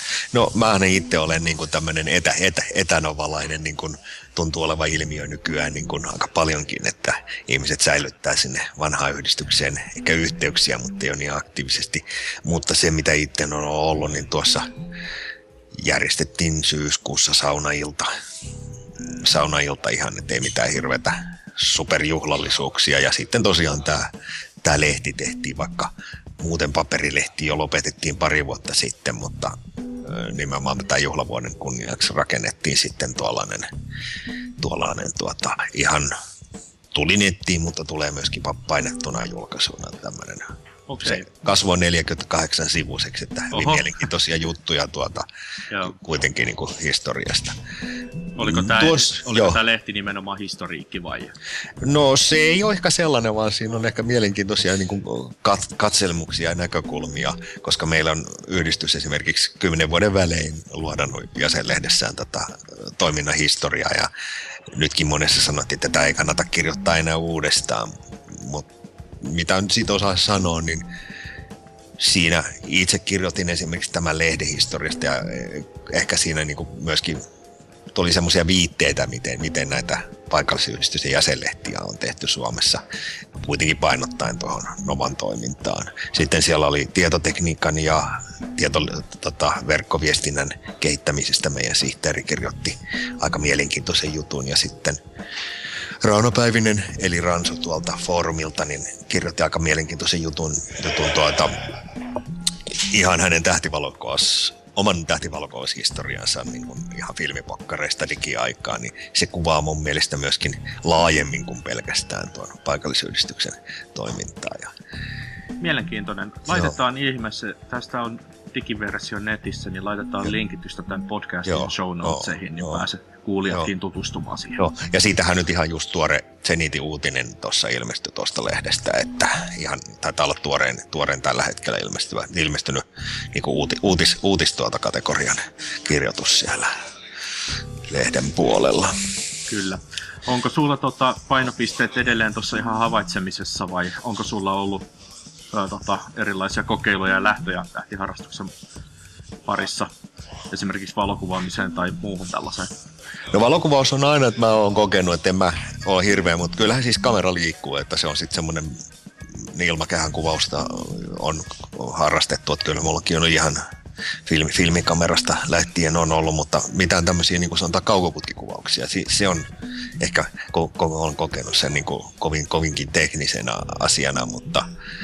No mä itse olen niin kuin tämmöinen etä, etä, etänovalainen, niin kuin tuntuu oleva ilmiö nykyään niin kuin aika paljonkin, että ihmiset säilyttää sinne vanhaan yhdistykseen eikä yhteyksiä, mutta ei ole niin aktiivisesti. Mutta se, mitä itse on ollut, niin tuossa järjestettiin syyskuussa saunailta. Saunailta ihan, ettei mitään hirveätä superjuhlallisuuksia. Ja sitten tosiaan tämä tää lehti tehtiin, vaikka muuten paperilehti jo lopetettiin pari vuotta sitten, mutta nimenomaan tätä juhlavuoden kunniaksi rakennettiin sitten tuollainen, tuollainen tuota, ihan tuli nettiin, mutta tulee myöskin painettuna julkaisuna tämmöinen Okay. Se kasvoi 48 sivuiseksi, että Oho. hyvin mielenkiintoisia juttuja tuota, kuitenkin niin kuin historiasta. Oliko tämä, Tuos, oliko tämä lehti nimenomaan historiikki vai? No se ei ole ehkä sellainen, vaan siinä on ehkä mielenkiintoisia niin kuin kat- katselmuksia ja näkökulmia, koska meillä on yhdistys esimerkiksi kymmenen vuoden välein luodannut jäsenlehdessään tätä toiminnan historiaa ja nytkin monessa sanottiin, että tätä ei kannata kirjoittaa enää uudestaan, mutta mitä nyt siitä osaa sanoa, niin siinä itse kirjoitin esimerkiksi tämän lehden historiasta ja ehkä siinä niin kuin myöskin tuli semmoisia viitteitä, miten, miten näitä paikallisyhdistysten jäsenlehtiä on tehty Suomessa, kuitenkin painottaen tuohon Novan toimintaan. Sitten siellä oli tietotekniikan ja tieto, tota, verkkoviestinnän kehittämisestä meidän sihteeri kirjoitti aika mielenkiintoisen jutun ja sitten Rauno Päivinen, eli Ransu tuolta foorumilta, niin kirjoitti aika mielenkiintoisen jutun, jutun tuota, ihan hänen tähtivalokuvaus, oman tähtivalokuvaushistoriansa niin kuin ihan filmipokkareista digiaikaa, niin se kuvaa mun mielestä myöskin laajemmin kuin pelkästään tuon paikallisyhdistyksen toimintaa. Ja... Mielenkiintoinen. Laitetaan Joo. ihmeessä, tästä on digiversio netissä, niin laitetaan Joo. linkitystä tämän podcastin Joo. show notesihin, niin pääset kuulijatkin Joo. tutustumaan siihen. Joo. Ja siitähän nyt ihan just tuore Zenitin uutinen tuossa ilmestyi tuosta lehdestä, että ihan taitaa olla tuoreen, tuoreen tällä hetkellä ilmestyvä, ilmestynyt niin uuti, uutis, uutis tuota kategorian kirjoitus siellä lehden puolella. Kyllä. Onko sulla tota painopisteet edelleen tuossa ihan havaitsemisessa vai onko sulla ollut ää, tota, erilaisia kokeiluja ja lähtöjä tähtiharrastuksen parissa, esimerkiksi valokuvaamiseen tai muuhun tällaiseen? No valokuvaus on aina, että mä oon kokenut, että en mä ole hirveä, mutta kyllähän siis kamera liikkuu, että se on sitten semmoinen ilmakehän kuvausta on harrastettu, että kyllä mullakin on ihan filmi, filmikamerasta lähtien on ollut, mutta mitään tämmöisiä niin kuin sanotaan kaukoputkikuvauksia, se, se on ehkä, ko, ko, on kokenut sen niin kuin kovin, kovinkin teknisenä asiana, mutta,